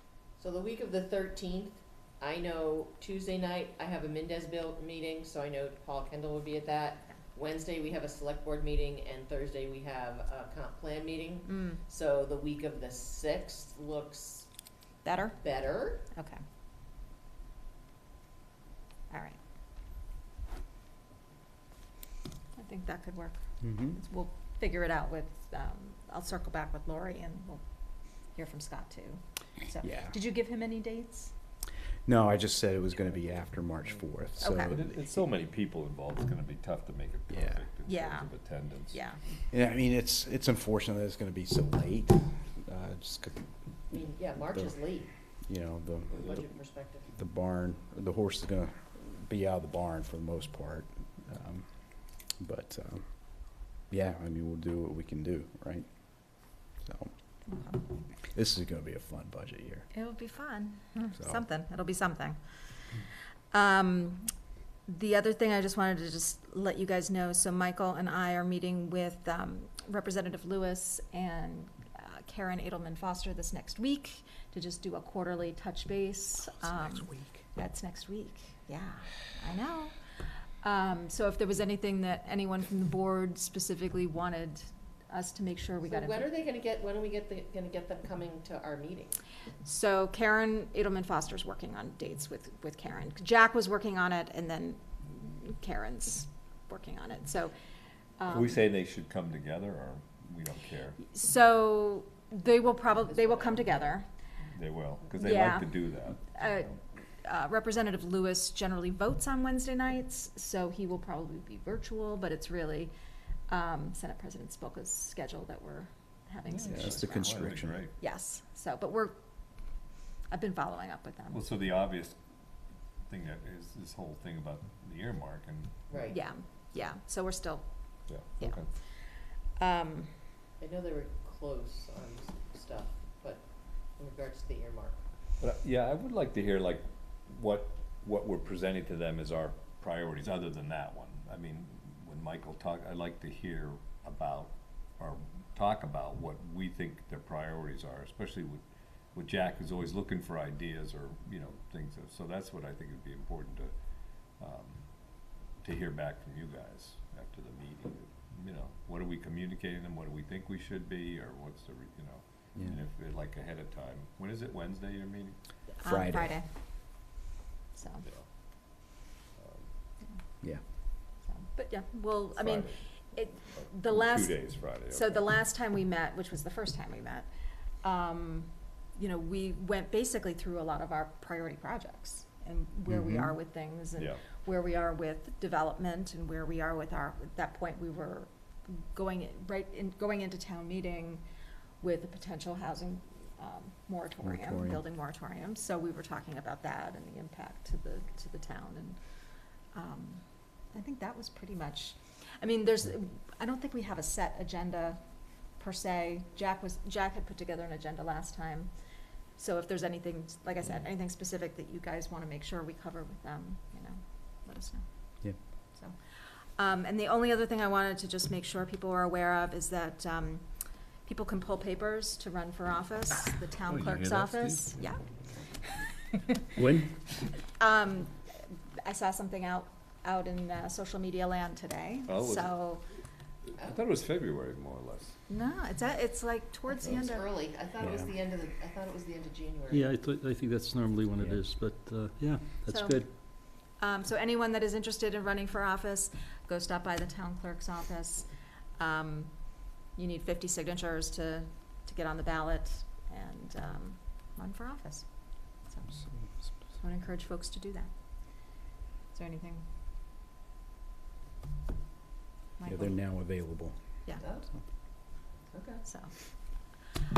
So the week of the thirteenth, I know Tuesday night, I have a Mendez bill meeting, so I know Paul Kendall will be at that. Wednesday, we have a select board meeting, and Thursday, we have a comp plan meeting. Mm, So the week of the sixth looks better? better. Okay. All right. I think that could work. Mm-hmm. It's- We'll figure it out with, um, I'll circle back with Lori and we'll hear from Scott too. So, Yeah. did you give him any dates? No, I just said it was going to be after March fourth. So Okay. But it, it's so many people involved, it's gonna be tough to make it Yeah. perfect in Yeah. terms of attendance. Yeah, yeah, I mean it's it's unfortunate that it's going to be so late. Uh, just 'cause, I mean, yeah, March is late you know from a the the, budget perspective. the barn, the horse is going to be out of the barn for the most part. Um, but um, yeah, I mean we'll do what we can do, right? So Okay. this is going to be a fun budget year. it'll be fun, Hmm, So- something, it'll be something. Um, the other thing I just wanted to just let you guys know, so Michael and I are meeting with, um, Representative Lewis and uh, Karen Edelman Foster this next week to just do a quarterly touch base. um, week. That's next week. Yeah, I know. Um, so if there was anything that anyone from the board specifically wanted us to make sure we So got. when info- are they gonna get, when are we get, the- gonna get them coming to our meeting? So Karen Edelman Foster's working on dates with, with Karen. Jack was working on it and then Karen's working on it, so. Are um, we saying they should come together, or we don't care? So they will probably, they will come together. They will, because they Yeah. like to do that. Uh, you know. uh, Representative Lewis generally votes on Wednesday nights, so he will probably be virtual, but it's really um, Senate President Spolka's schedule that we're having some Yeah, issues that's the around. constraint. That'd be constriction. great. Yes, so, but we're, I've been following up with them. Well, so the obvious thing that is this whole thing about the earmark and. Right. Yeah, yeah, so we're still, Yeah, Yeah. okay. um, I know they were close on s- stuff, but in regards to the earmark. But, uh, yeah, I would like to hear like what, what we're presenting to them as our priorities, other than that one. I mean, when Michael talk, I'd like to hear about, or talk about what we think their priorities are, especially with, with Jack who's always looking for ideas or, you know, things. So that's what I think would be important to, um, to hear back from you guys after the meeting. You know, what are we communicating them? What do we think we should be, or what's the, re- you know? Yeah. And if, like, ahead of time, when is it, Wednesday, your meeting? on Friday. Friday. So, Yeah. Yeah. so, but yeah, well, I mean, Friday. it, In the last, Two days, Friday. So the okay. last time we met, which was the first time we met, um, you know, we went basically through a lot of our priority projects and where we Mhm. are with things and Yeah, where we are with development and where we are with our, at that point, we were going in, right in, going into town meeting with a potential housing, um, moratorium, Moratorium. building moratorium, so we were talking about that and the impact to the, to the town and, um, I think that was pretty much, I mean, there's, I don't think we have a set agenda per se. Jack was, Jack had put together an agenda last time, so if there's anything, like I said, anything specific that you guys wanna make sure we cover with them, you know, let us know. Yeah. So, um, and the only other thing I wanted to just make sure people are aware of is that, um, people can pull papers to run for office, the Oh, town you clerk's hear that, Steve? office, yeah. When? Um, I saw something out, out in, uh, social media land today, Oh, was it? so, I thought it was February, more or less. no, it's, a- it's like towards the It was end of, early. I thought it was Yeah. the end of the, I thought it was the end of January. Yeah, I thi- I think that's normally when it Yeah. is, but, uh, yeah, that's So- good. um, so anyone that is interested in running for office, go stop by the town clerk's office. Um, you need fifty signatures to, to get on the ballot and, um, run for office. So, so I would encourage folks to do that. Is there anything? Yeah, Michael? they're now available. Oh, okay. So.